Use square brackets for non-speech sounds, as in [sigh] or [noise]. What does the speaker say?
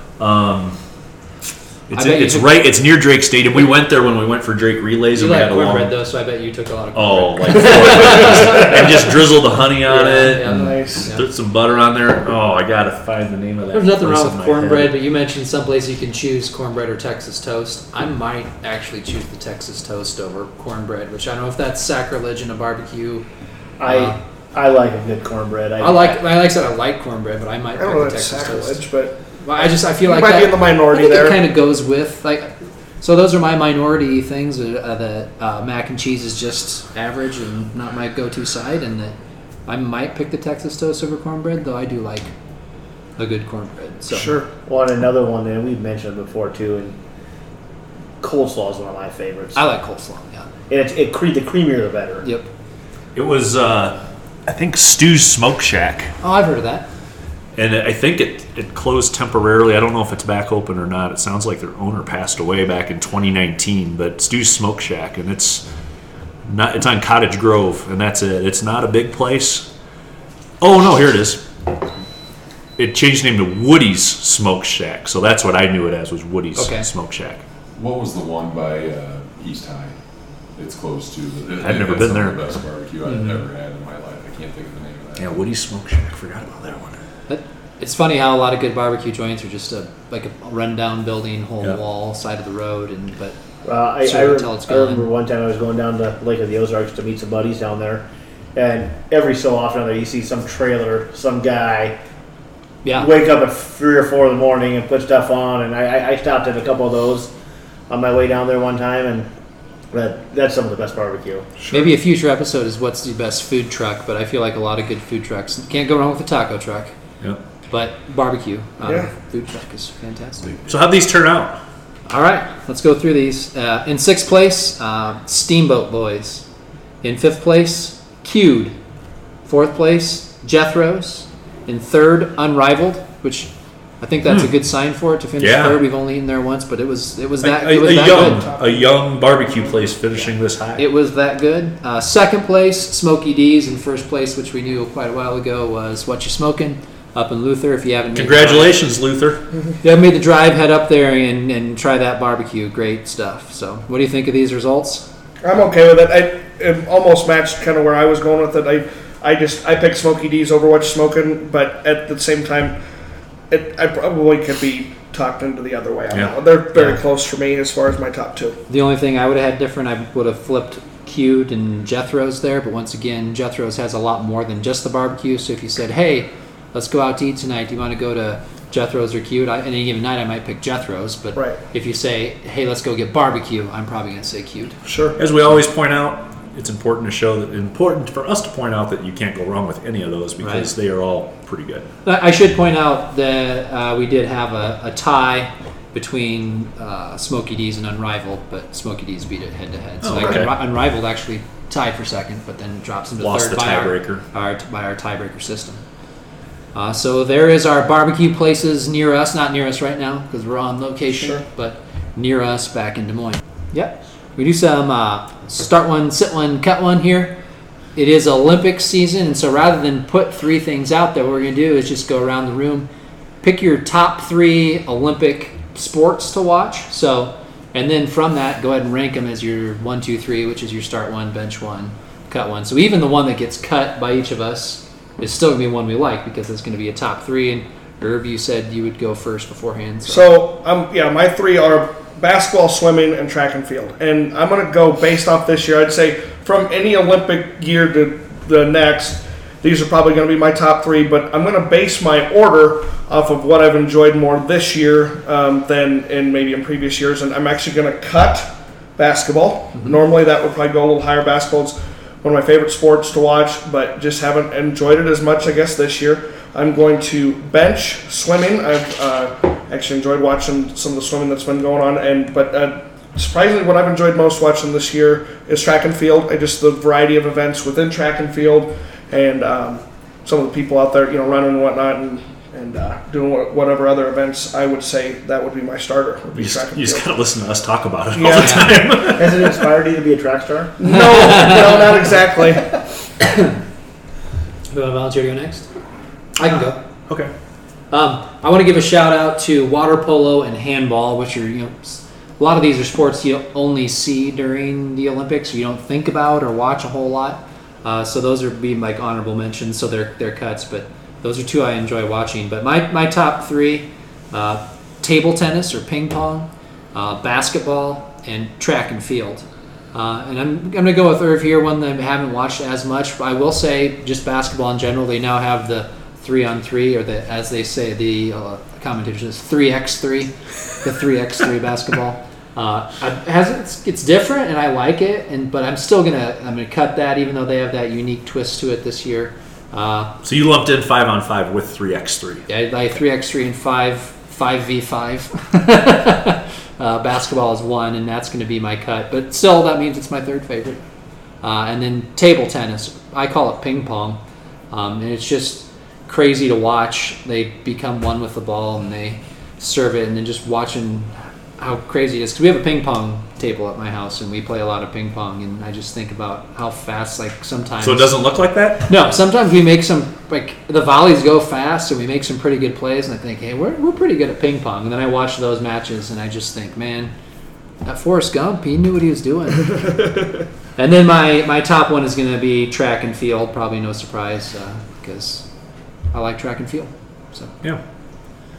It's, I bet you it's took- right. It's near Drake Stadium. We went there when we went for Drake relays, you and we like had a long. cornbread though, so I bet you took a lot of Oh, cornbread. [laughs] like and just drizzle the honey on Yeah, it. yeah. and Nice. Yeah. Put some butter on there. Oh, I gotta find the name of that. There's nothing place wrong in my with cornbread, head. but you mentioned someplace you can choose cornbread or Texas toast. I might actually choose the Texas toast over cornbread, which I don't know if that's sacrilege in a barbecue. I Wow. I like a good cornbread. I, Uh-huh. I like, I like I said, I like cornbread, but I might I pick don't know the if it's Texas toast. sacrilege, but Well, I just I feel You like might be that, in the minority I think there. It kind of goes with like, so those are my minority things. Uh, uh, that uh, mac and cheese is just average and not my go-to side, and that I might pick the Texas toast over cornbread, though I do like a good cornbread. So sure. Well, and another one, and we've mentioned it before too, and coleslaw is one of my favorites. I like coleslaw. Yeah. and it's, it cre- the creamier the better. Yep. It was, uh, I think, Stu's Smoke Shack, Oh, I've heard of that. and I think it it closed temporarily. I don't know if it's back open or not. It sounds like their owner passed away back in 2019, but Stu's Smoke Shack, and it's not. It's on Cottage Grove, and that's it. It's not a big place. Oh no, here it is. It changed name to Woody's Smoke Shack, so that's what I knew it as was Woody's Okay. Smoke Shack. What was the one by uh, East High? It's close to. but it- I've it- never it's been some of there. Mm-hmm. The best barbecue I've ever had in my life. I can't think of the name of that. Yeah, Woody's Smoke Shack. Forgot about that one. But it's funny how a lot of good barbecue joints are just a like a rundown building, hole in Yeah. the wall, side of the road, and but Uh, I, So I, you rem- tell it's I remember gone. one time I was going down to Lake of the Ozarks to meet some buddies down there, and every so often there you see some trailer, some guy yeah, wake up at three or four in the morning and put stuff on, and I, I- I stopped at a couple of those on my way down there one time, and that, that's some of the best barbecue. maybe a future episode is what's the best food truck. But I feel like a lot of good food trucks can't go wrong with a taco truck, Yep. but barbecue on Yeah. a food truck is fantastic. So how'd these turn out? All right, let's go through these. Uh, in sixth place, uh, Steamboat Boys. In fifth place, Cued. Fourth place, Jethro's. In third, Unrivaled, which I think that's a good sign for it to finish Hmm. Yeah. third. We've only eaten there once, but it was it was that a, it was a that young, good. a young barbecue place finishing this high. It was that good. Uh, second place, Smoky D's. In first place, which we knew quite a while ago, was What You Smoking up in Luther. If you haven't, made the Congratulations, Luther. drive- yeah, made the drive, head up there and and try that barbecue. Great stuff. So, what do you think of these results? I'm okay with it. I it almost matched kind of where I was going with it. I I just I picked Smoky D's over Overwatch Smoking, but at the same time, it I probably could be talked into the other way. I Yeah. don't know. They're very Yeah. close for me as far as my top two. The only thing I would have had different, I would have flipped Cute and Jethro's there, but once again, Jethro's has a lot more than just the barbecue. So if you said, "Hey, let's go out to eat tonight. Do you want to go to Jethro's or Cute?" I, any given night, I might pick Jethro's, but Right. if you say, "Hey, let's go get barbecue," I'm probably going to say Cute. Sure. As we always point out, it's important to show that important for us to point out that you can't go wrong with any of those because Right. they are all pretty good. I I should point out that uh, we did have a, a tie between uh, Smoky D's and Unrivaled, but Smoky D's beat it head to head. So Oh, like, okay. Unri- Unrivaled actually tied for second, but then drops into Lost third the by our- tiebreaker. Our, by our tiebreaker system. Uh, so there is our barbecue places near us, not near us right now because we're on location, Sure. but near us back in Des Moines. Yep. We do some uh, start one, sit one, cut one here. It is Olympic season, and so rather than put three things out there, what we're going to do is just go around the room, pick your top three Olympic sports to watch. So, and then from that, go ahead and rank them as your one, two, three, which is your start one, bench one, cut one. So even the one that gets cut by each of us is still going to be one we like because it's going to be a top three. And Irv, you said you would go first beforehand. So, So um, yeah, my three are basketball, swimming, and track and field. And I'm gonna go based off this year. I'd say from any Olympic year to the next, these are probably gonna be my top three. But I'm gonna base my order off of what I've enjoyed more this year um, than in maybe in previous years. And I'm actually gonna cut basketball. Normally that would probably go a little higher. Basketball's one of my favorite sports to watch, but just haven't enjoyed it as much, I guess, this year. I'm going to bench swimming. I've uh, actually enjoyed watching some of the swimming that's been going on, and but uh, surprisingly, what I've enjoyed most watching this year is track and field. I just the variety of events within track and field, and um, some of the people out there, you know, running and whatnot, and and uh, doing what, whatever other events. I would say that would be my starter. Would be You track just, and you field. just gotta listen to us talk about it all Yeah. the time. Has it inspired you to be a track star? no, no, not exactly. [laughs] who want to volunteer to go next? I can go. [laughs] okay. Um, I want to give a shout out to water polo and handball, which are you know s- a lot of these are sports you only see during the Olympics. You don't think about or watch a whole lot. Uh, so those are being like honorable mentions. So they're they're cuts, but those are two I enjoy watching. But my my top three: uh, table tennis or ping pong, uh, basketball, and track and field. Uh, and I'm, I'm going to go with Irv here, one that I haven't watched as much. But I will say, just basketball in general, they now have the three on three, or the as they say, the uh, commentators is three x three, the three x three basketball. Uh, I, it has it's, it's different, and I like it. And but I'm still gonna I'm gonna cut that, even though they have that unique twist to it this year. Uh, [laughs] So you lumped in five on five with three x three. yeah, I like three x three and five five v five. Uh, basketball is one, and that's going to be my cut. But still, that means it's my third favorite. Uh, and then table tennis, I call it ping pong, um, and it's just crazy to watch. They become one with the ball, and they serve it, and then just watching how crazy it is. 'Cause we have a ping pong table at my house, and we play a lot of ping pong, and I just think about how fast, like sometimes. So it doesn't look like that? No, sometimes we make some like the volleys go fast and we make some pretty good plays, and I think, hey, we're we're pretty good at ping pong. And then I watch those matches and I just think, man, that Forrest Gump, he knew what he was [laughs] doing. and then my my top one is going to be track and field. Probably no surprise uh, because I like track and field. So Yeah.